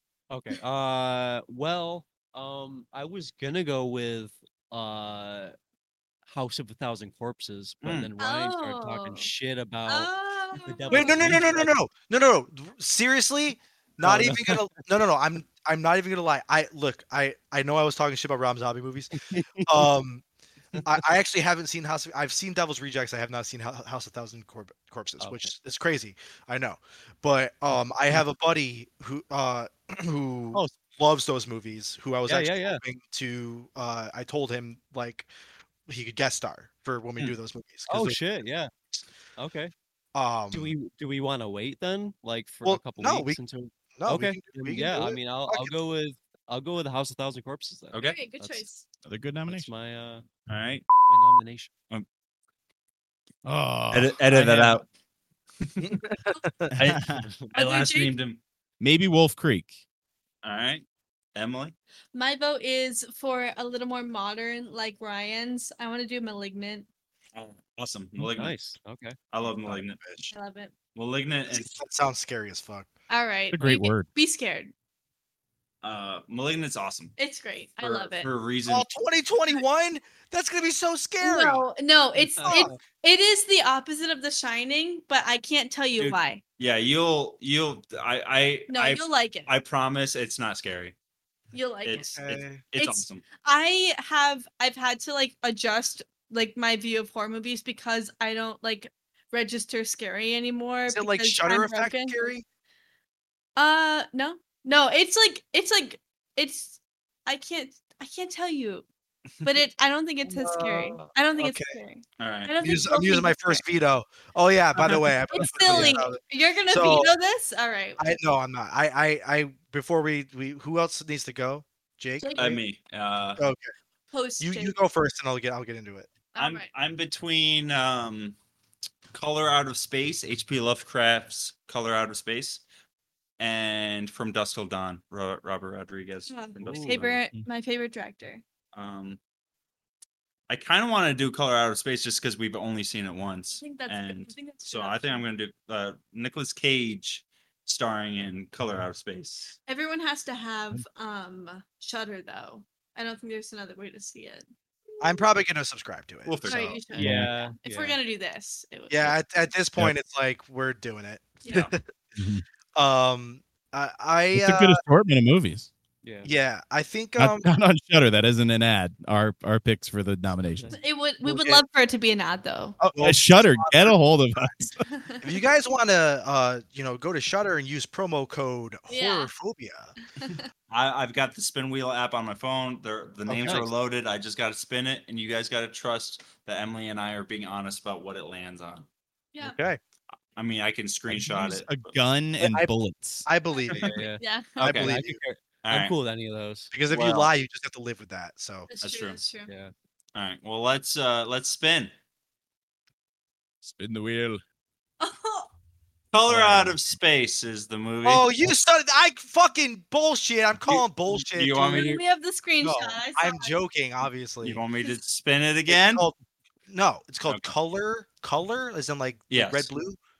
Okay. Uh well, um I was gonna go with uh House of a Thousand Corpses, but Hmm. Mm. then Ryan started talking Oh. shit about Oh. the devil- Wait, no, no, no, no, no, no, no, no, no. no. Seriously, not Oh, no. even gonna. No, no, no. I'm, I'm not even gonna lie. I look, I, I know I was talking shit about Rob Zombie movies. Um, I, I actually haven't seen House. Of, I've seen Devil's Rejects. I have not seen Hou- House of Thousand Corp- Corpses, Oh, Okay. which is crazy. I know, but um, I have a buddy who, uh, who Oh. loves those movies. Who I was Yeah, actually yeah, yeah. hoping to. Uh, I told him like he could guest star for when we Hmm. do those movies. 'cause Oh they're- shit, yeah. Okay. Um, Do we do we want to wait then, like for Well, a couple no, we weeks until? No, we okay. can do- then we can yeah, do I it. mean, I'll Fuck I'll it. go with I'll go with House of Thousand Corpses then. Okay. Okay, good That's- choice. Another good That's nomination. my uh All right. my nomination. Oh, edit I edit that have- out. I, I Other last Jake- named him. Maybe Wolf Creek. All right. Emily. My vote is for a little more modern, like Ryan's. I want to do Malignant. Oh, awesome. Mm-hmm. Malignant. Nice. Okay. I Oh, love Malignant. I love it. Malignant and That sounds scary as fuck. All right. a great be- word. Be scared. uh Malignant's awesome. It's great. I For- love it. For a reason. Oh, 2021? That's gonna be so scary. No, no, it's it, Fuck. it is the opposite of The Shining, but I can't tell you Dude, why. Yeah, you'll you'll I I No, I, you'll like it. I promise it's not scary. you'll like it. It's it's, Okay. it's It's- awesome. I have I've had to like adjust like my view of horror movies because I don't like register scary anymore. Is it like because Shutter I'm Effect broken. scary? Uh no. No, it's like it's like it's I can't I can't tell you. But it I don't think it's as scary. No. I don't think Okay. it's scary. All I right. don't I'm think using, you'll I'm think using my it's first scary. veto. Oh yeah, by the way, I put It's a veto silly. out. You're gonna So- veto this? All right. I no, I'm not. I I I before we we who else needs to go? Jake. Jake. I right? mean, uh Okay. Post You you Jake. go first, and I'll get I'll get into it. All I'm right. I'm between um Color Out of Space, HP Lovecraft's Color Out of Space, and From Dusk Till Dawn, Ro- Robert Rodriguez. Yeah, from My Dusk Till Dawn. favorite my favorite director. Um I kind of want to do Color Out of Space just because we've only seen it I once. think that's good. and I think that's a So good I think I'm option. gonna do uh Nicolas Cage starring in Color Out of Space. Everyone has to have Mm-hmm. um Shutter though. I don't think there's another way to see it. I'm probably gonna subscribe to it. We'll figure Right, So, you should. Yeah. If yeah. we're gonna do this, it would yeah, at, at this point, it's like we're doing it. yeah. Um, I I It's a uh, good assortment of movies. Yeah. yeah, I think um Not, not on Shutter. That isn't an ad. Our our picks for the nominations. it would. We We'll would get- love for it to be an ad though. oh, well, Uh, Shutter, get a hold of us. if you guys want to uh you know go to shutter and use promo code Yeah. horrorphobia I, I've got the spin wheel app on my phone. They're, the names are nice. loaded. I just got to spin it, and you guys got to trust that Emily and I are being honest about what it lands on. Yeah. Okay. I mean, I can screenshot Use it. A but- gun and I- bullets. i believe Yeah. it yeah. yeah, i Okay. believe I you could care- All I'm right. cool with any of those. because if you Well- lie you just have to live with that so that's, That's true, true. That's true. Yeah. All right. Well, let's uh let's spin. Spin the wheel. Color out of space is the movie. oh you started i fucking bullshit i'm calling bullshit you want dude. me- we have the screenshot. No, I saw i'm it. joking obviously you want me to spin it It's again? called- no it's called Okay. color color as in like the red Yes. blue